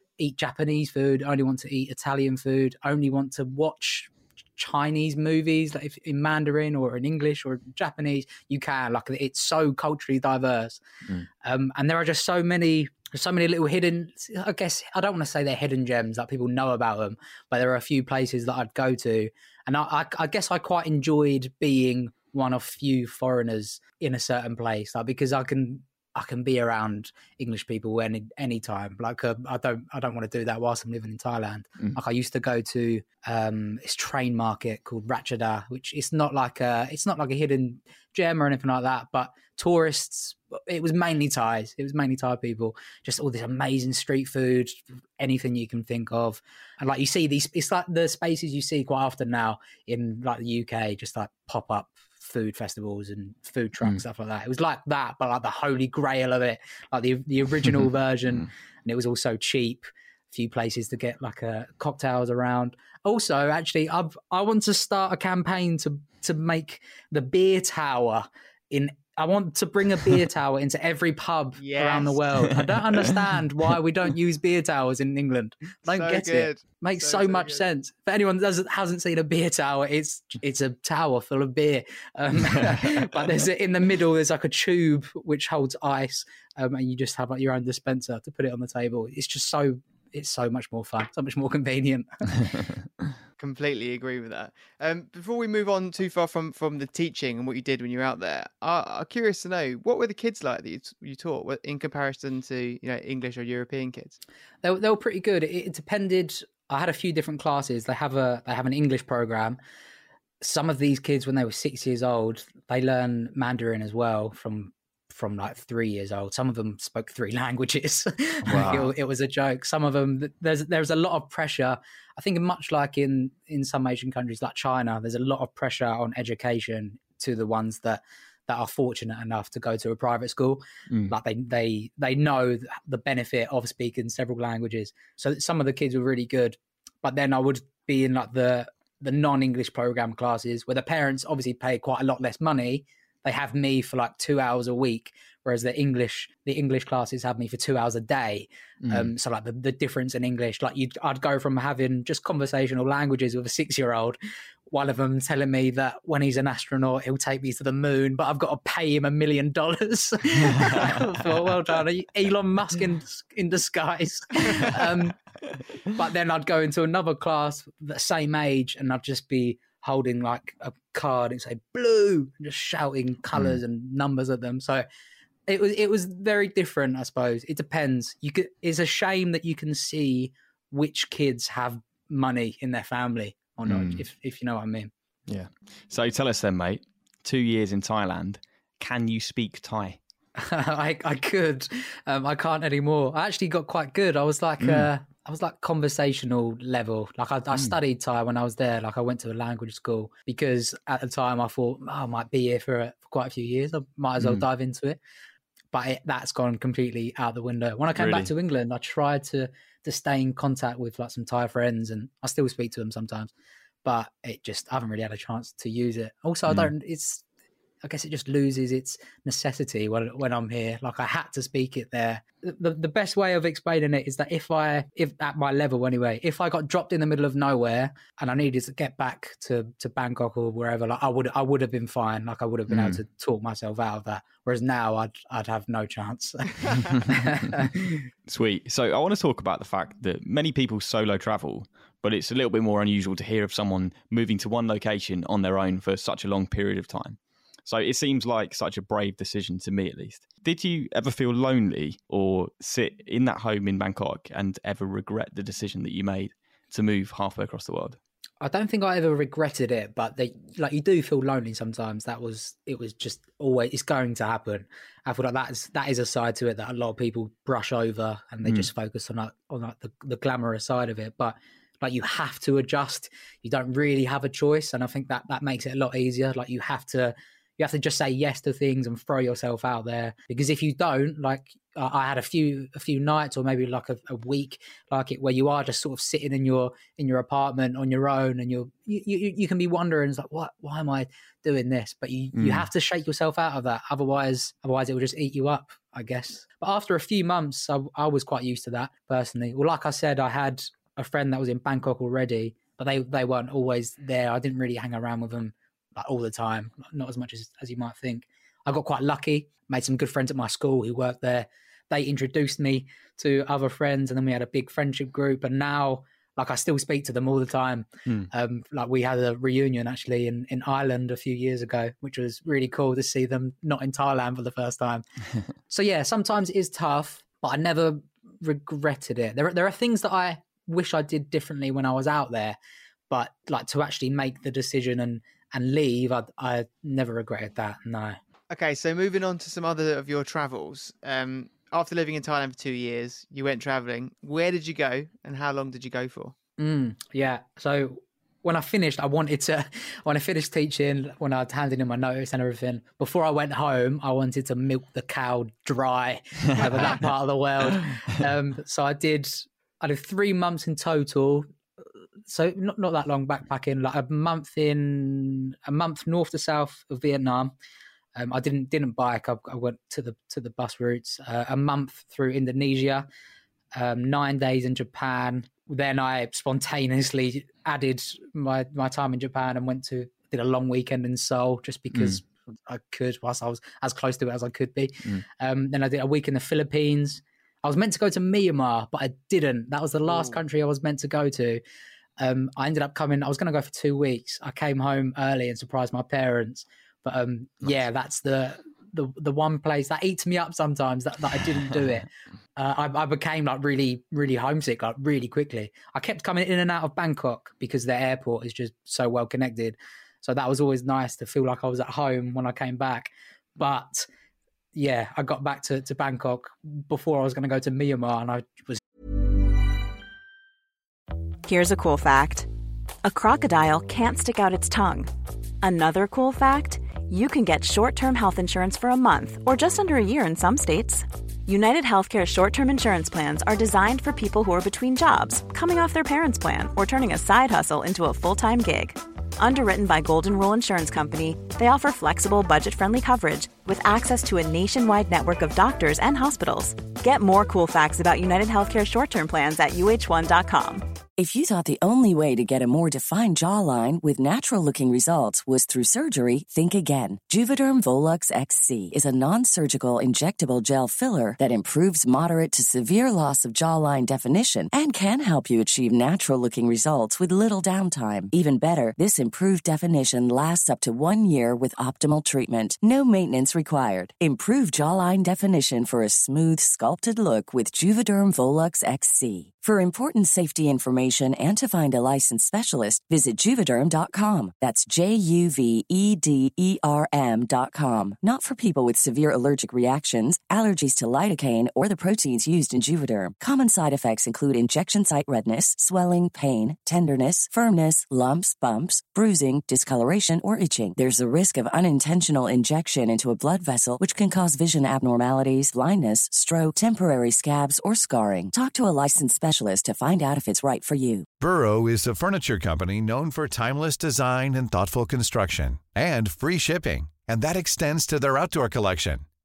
eat Japanese food, only want to eat Italian food, only want to watch Chinese movies, like if in Mandarin or in English or Japanese, you can. Like it's so culturally diverse, mm. um, and there are just so many, so many little hidden. I guess I don't want to say they're hidden gems that people know about them, but there are a few places that I'd go to, and I, I, I guess I quite enjoyed being one of few foreigners in a certain place, like because I can I can be around English people any any time. Like uh, I don't I don't want to do that whilst I'm living in Thailand. Mm. Like I used to go to um, this train market called Ratchada, which it's not like a it's not like a hidden gem or anything like that. But tourists, it was mainly Thais. It was mainly Thai people. Just all this amazing street food, anything you can think of, and like you see these. It's like the spaces you see quite often now in like the UK, just like pop up food festivals and food trucks mm. stuff like that. It was like that, but like the holy grail of it, like the the original version, mm. and it was also cheap. A few places to get like a cocktails around. Also, actually, I've I want to start a campaign to to make the beer tower in I want to bring a beer tower into every pub yes. around the world. I don't understand why we don't use beer towers in England. I don't so get good. it. Makes so, so, so much good. sense. For anyone that doesn't hasn't seen a beer tower, it's it's a tower full of beer. Um, but there's a, in the middle there's like a tube which holds ice, um, and you just have like your own dispenser to put it on the table. It's just so it's so much more fun, so much more convenient. Completely agree with that. Um, before we move on too far from from the teaching and what you did when you were out there, I, am curious to know what were the kids like that you, you taught in comparison to you know English or European kids. They were, they were pretty good. It, it depended. I had a few different classes. They have a they have an English program. Some of these kids, when they were six years old, they learn Mandarin as well from from like three years old. Some of them spoke three languages. Wow. it, it, was a joke. Some of them there's there's a lot of pressure. I think much like in in some Asian countries like China, there's a lot of pressure on education to the ones that that are fortunate enough to go to a private school. Mm. Like they they they know the benefit of speaking several languages. So some of the kids were really good, but then I would be in like the the non-English program classes where the parents obviously pay quite a lot less money they have me for like two hours a week whereas the english the english classes have me for two hours a day mm. um, so like the, the difference in english like you i'd go from having just conversational languages with a six year old one of them telling me that when he's an astronaut he'll take me to the moon but i've got to pay him a million dollars well done elon musk in, in disguise um, but then i'd go into another class the same age and i'd just be holding like a card and say blue and just shouting colors mm. and numbers at them. So it was it was very different, I suppose. It depends. You could it's a shame that you can see which kids have money in their family or not, mm. if if you know what I mean. Yeah. So tell us then, mate. Two years in Thailand. Can you speak Thai? I I could. Um, I can't anymore. I actually got quite good. I was like, mm. uh, I was like conversational level. Like I, I mm. studied Thai when I was there. Like I went to a language school because at the time I thought oh, I might be here for, for quite a few years. I might as well mm. dive into it. But it, that's gone completely out the window. When I came really? back to England, I tried to to stay in contact with like some Thai friends, and I still speak to them sometimes. But it just I haven't really had a chance to use it. Also, mm. I don't. It's I guess it just loses its necessity when when I'm here. Like I had to speak it there. The the best way of explaining it is that if I if at my level anyway, if I got dropped in the middle of nowhere and I needed to get back to to Bangkok or wherever, like I would I would have been fine. Like I would have been mm. able hmm. to talk myself out of that. Whereas now I'd I'd have no chance. Sweet. So I want to talk about the fact that many people solo travel but it's a little bit more unusual to hear of someone moving to one location on their own for such a long period of time. So it seems like such a brave decision to me, at least. Did you ever feel lonely or sit in that home in Bangkok and ever regret the decision that you made to move halfway across the world? I don't think I ever regretted it, but they, like you do feel lonely sometimes. That was it was just always it's going to happen. I feel like that's that is a side to it that a lot of people brush over and they mm. just focus on like on like the, the glamorous side of it. But like you have to adjust. You don't really have a choice, and I think that that makes it a lot easier. Like you have to you have to just say yes to things and throw yourself out there. Because if you don't like i had a few a few nights or maybe like a, a, week like it where you are just sort of sitting in your in your apartment on your own and you're you, you, you can be wondering it's like what why am i doing this? But you mm. you have to shake yourself out of that. Otherwise otherwise it will just eat you up i guess. But after a few months I, I was quite used to that personally. Well like i said i had a friend that was in bangkok already but they they weren't always there. I didn't really hang around with them like all the time, not as much as, as you might think. I got quite lucky, made some good friends at my school who worked there. They introduced me to other friends, and then we had a big friendship group. And now, like, I still speak to them all the time. Mm. Um, like, we had a reunion actually in, in Ireland a few years ago, which was really cool to see them not in Thailand for the first time. so, yeah, sometimes it is tough, but I never regretted it. There, there are things that I wish I did differently when I was out there, but like to actually make the decision and and leave, I I never regretted that. No. Okay, so moving on to some other of your travels. Um, after living in Thailand for two years, you went traveling. Where did you go, and how long did you go for? Mm, yeah. So when I finished, I wanted to, when I finished teaching, when I handed in my notice and everything, before I went home, I wanted to milk the cow dry over that part of the world. Um, so I did, I did three months in total, so not not that long backpacking, like a month in a month north to south of Vietnam, Um, I didn't didn't bike. I, I, went to the to the bus routes. Uh, a month through Indonesia, um, nine days in Japan. Then I spontaneously added my my time in Japan and went to did a long weekend in Seoul just because mm. I could whilst I was as close to it as I could be. Mm. Um, then I did a week in the Philippines. I was meant to go to Myanmar, but I didn't. That was the last Ooh. country I was meant to go to. Um, I ended up coming. I was going to go for two weeks. I came home early and surprised my parents. But um, nice. yeah, that's the the the one place that eats me up sometimes that, that I didn't do it. uh, I, I, became like really really homesick like really quickly. I kept coming in and out of Bangkok because the airport is just so well connected. So that was always nice to feel like I was at home when I came back. But yeah, I got back to, to Bangkok before I was going to go to Myanmar, and I was. Here's a cool fact: a crocodile can't stick out its tongue. Another cool fact you can get short term health insurance for a month or just under a year in some states. United Healthcare short term insurance plans are designed for people who are between jobs, coming off their parents' plan, or turning a side hustle into a full time gig. Underwritten by Golden Rule Insurance Company, they offer flexible, budget friendly coverage with access to a nationwide network of doctors and hospitals. Get more cool facts about United Healthcare short term plans at uh1.com. If you thought the only way to get a more defined jawline with natural looking results was through surgery, think again. Juvederm Volux XC is a non surgical injectable gel filler that improves moderate to severe loss of jawline definition and can help you achieve natural looking results with little downtime. Even better, this improved definition lasts up to one year with optimal treatment. No maintenance required. Improve jawline definition for a smooth, sculpted look with Juvederm Volux XC. For important safety information and to find a licensed specialist, visit juvederm.com. That's J U V E D E R M.com. Not for people with severe allergic reactions, allergies to lidocaine, or the proteins used in Juvederm. Common side effects include injection site redness, swelling, pain, tenderness, firmness, lumps, bumps, bruising, discoloration, or itching. There's a risk of unintentional injection into a blood vessel, which can cause vision abnormalities, blindness, stroke, temporary scabs, or scarring. Talk to a licensed specialist specialist to find out if it's right for you. Burrow is a furniture company known for timeless design and thoughtful construction and free shipping, and that extends to their outdoor collection.